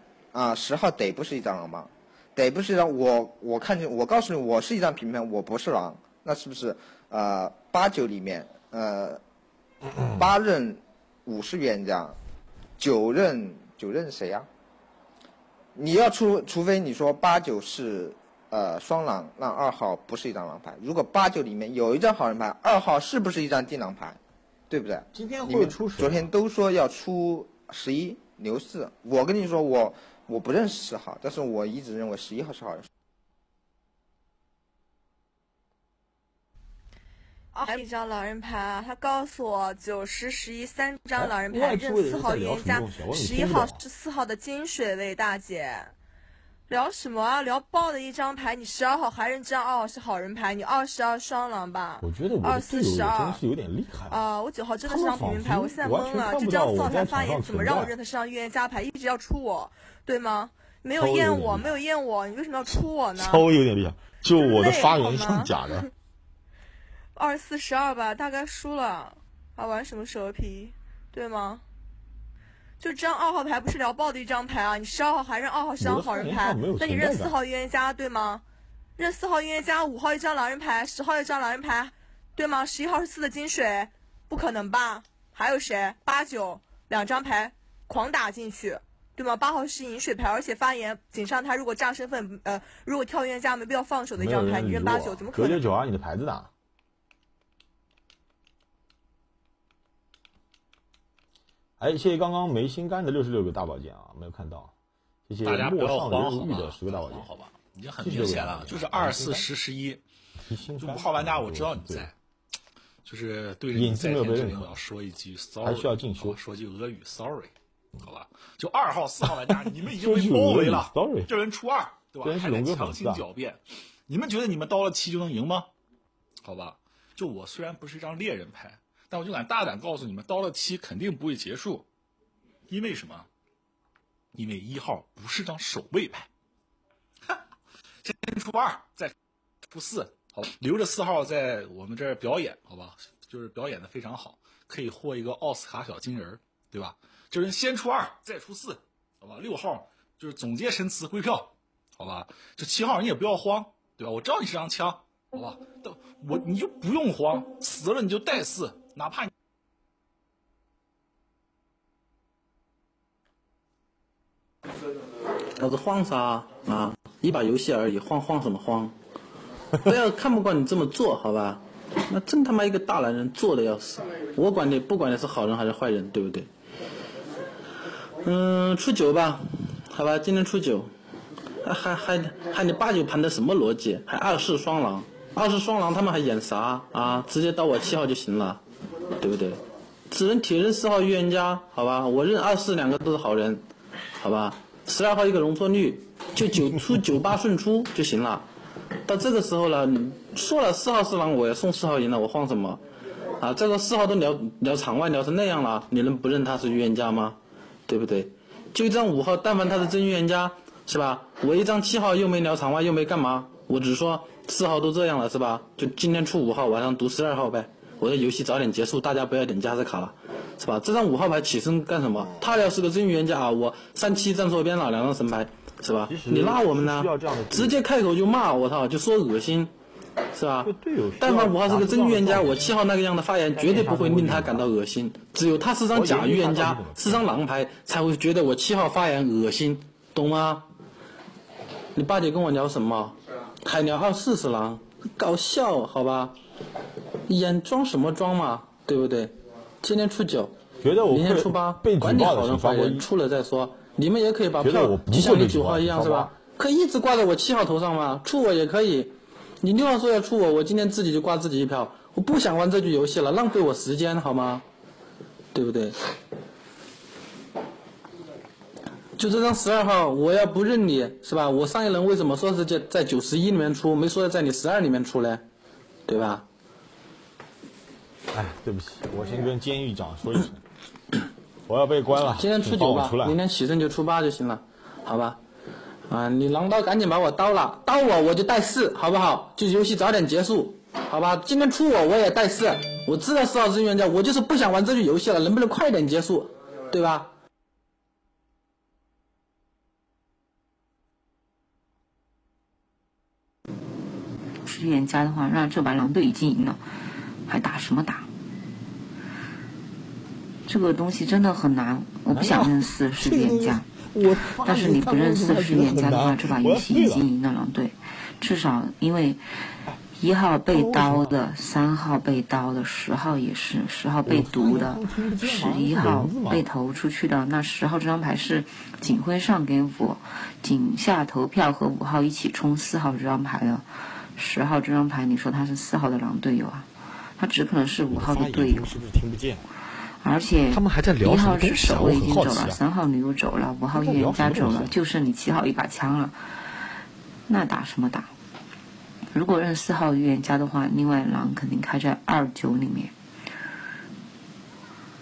啊，十号得不是一张狼吗？得不是一张，我我看见，我告诉你，我是一张平牌，我不是狼，那是不是呃八九里面呃八任五是预言家，九任九任谁呀、你要除除非你说八九是呃双狼，那二号不是一张狼牌。如果八九里面有一张好人牌，二号是不是一张定狼牌？对不对？今天会出谁啊昨天都说要出十一牛四，我跟你说我我不认识十号，但是我一直认为十一号是好人。还有一张狼人牌啊，他告诉我九十十一三张哎狼人牌，认四号预言家十一号是四号的金水位大姐。聊什么啊？聊爆的一张牌，你十二号还认这张二号是好人牌，你二十二双狼吧？我觉得我二的队友真四十二。是有点厉害。啊、我九号真的是张平民牌，我现在懵了。就这张我在场扫他发言怎么让我认他是张预言家牌？一直要出我，对吗？没有验我，没有验我，你为什么要出我呢？稍微有点厉害，就我的累发言像假的。二四十二吧，大概输了，还，玩什么蛇皮，对吗？就这张二号牌不是聊爆的一张牌啊！你十二号还认二号是张好人牌那你认四号预言家对吗？认四号预言家，五号一张狼人牌，十号一张狼人牌，对吗？十一号是四的金水，不可能吧？还有谁？八九两张牌狂打进去，对吗？八号是银水牌，而且发言井上他如果炸身份，呃，如果跳预言家没必要放手的一张牌，你认八九怎么可能？九九九啊，你的牌子呢？哎，谢谢刚刚没心肝的六十六个大宝剑啊，没有看到。谢谢大家不陌上要慌，好人如玉的吧？十个大宝剑，好吧？已经很明显了，就是二四十十一。就五号玩家，我知道你在，就是对着你在线指令，我要说一句 sorry，还需要进修说句俄语 sorry，好吧？就二号、四号玩家，你们已经被包围了 sorry 这人出二，对吧真？是还在强行狡辩，你们觉得你们刀了七就能赢吗？好吧？就我虽然不是一张猎人牌，但我就敢大胆告诉你们，刀了七肯定不会结束，因为什么？因为一号不是张守卫牌，先出二，再出四，好吧，留着四号在我们这儿表演，好吧，就是表演的非常好，可以获一个奥斯卡小金人儿，对吧？就是先出二，再出四，好吧？六号就是总结神词归票，好吧？这七号你也不要慌，对吧？我知道你是张枪，好吧？但我你就不用慌，死了你就带四，哪怕你。老子慌啥啊？一把游戏而已，慌慌什么慌？不要看不惯你这么做，好吧？那真他妈一个大男人做的要死，我管你不管你是好人还是坏人，对不对？嗯，初九吧，好吧，今天初九，还还还还你八九盘的什么逻辑？还二世双狼，二世双狼他们还演啥啊？直接到我七号就行了，对不对？只能铁认四号预言家，好吧，我认二四两个都是好人，好吧，十二号一个容错率，就九出九八顺出就行了。到这个时候了，说了四号是狼，我要送四号赢了，我慌什么？啊，这个四号都聊聊场外聊成那样了，你能不认他是预言家吗？对不对？就一张五号，但凡他是真预言家，是吧？我一张七号又没聊场外，又没干嘛，我只说四号都这样了，是吧？就今天出五号，晚上读十二号呗。我的游戏早点结束，大家不要点加时卡了，是吧？这张五号牌起身干什么？他要是个真预言家啊，我三七站错边了，两张神牌，是吧？你拉我们呢？直接开口就骂我操，就说恶心，是吧？但凡五号是个真预言家，我七号那个样的发言绝对不会令他感到恶心。只有他是张假预言家，是张狼牌，才会觉得我七号发言恶心，懂吗？你八姐跟我聊什么？还聊二四是狼，搞笑好吧？演装什么装嘛，对不对？今天出九，觉得我明天出八，被管你好人坏人，出了再说。你们也可以把票，就像你九号一样是吧？可以一直挂在我七号头上吗？出我也可以。你六号说要出我，我今天自己就挂自己一票。我不想玩这局游戏了，浪费我时间好吗？对不对？就这张十二号，我要不认你是吧？我上一轮为什么说是在在九十一里面出，没说在你十二里面出嘞？对吧？哎，对不起，我先跟监狱长说一声，我要被关了。今天初九吧，明天起身就初八就行了，好吧？啊，你狼刀赶紧把我刀了，刀我我就带四，好不好？就游戏早点结束，好吧？今天出我我也带四，我知道四号是预言家，我就是不想玩这局游戏了，能不能快点结束，对吧？是预言家的话，那这把狼队已经赢了。还打什么打？这个东西真的很难。我不想认四是预言家，但是你不认四是预言家的话，这把游戏已经赢了狼队。至少因为一号被刀的，三号被刀的，十号也是，十号被毒的，十一号被投出去的。那十号这张牌是警徽上给我，警下投票和五号一起冲四号这张牌的。十号这张牌，你说他是四号的狼队友啊？他只可能是五号的队友，是不是听不见？而且他们还在聊一号是守卫已经走了，三号女巫走了，五号预言家走了，就剩你七号一把枪了。那打什么打？如果认四号预言家的话，另外狼肯定开在二九里面，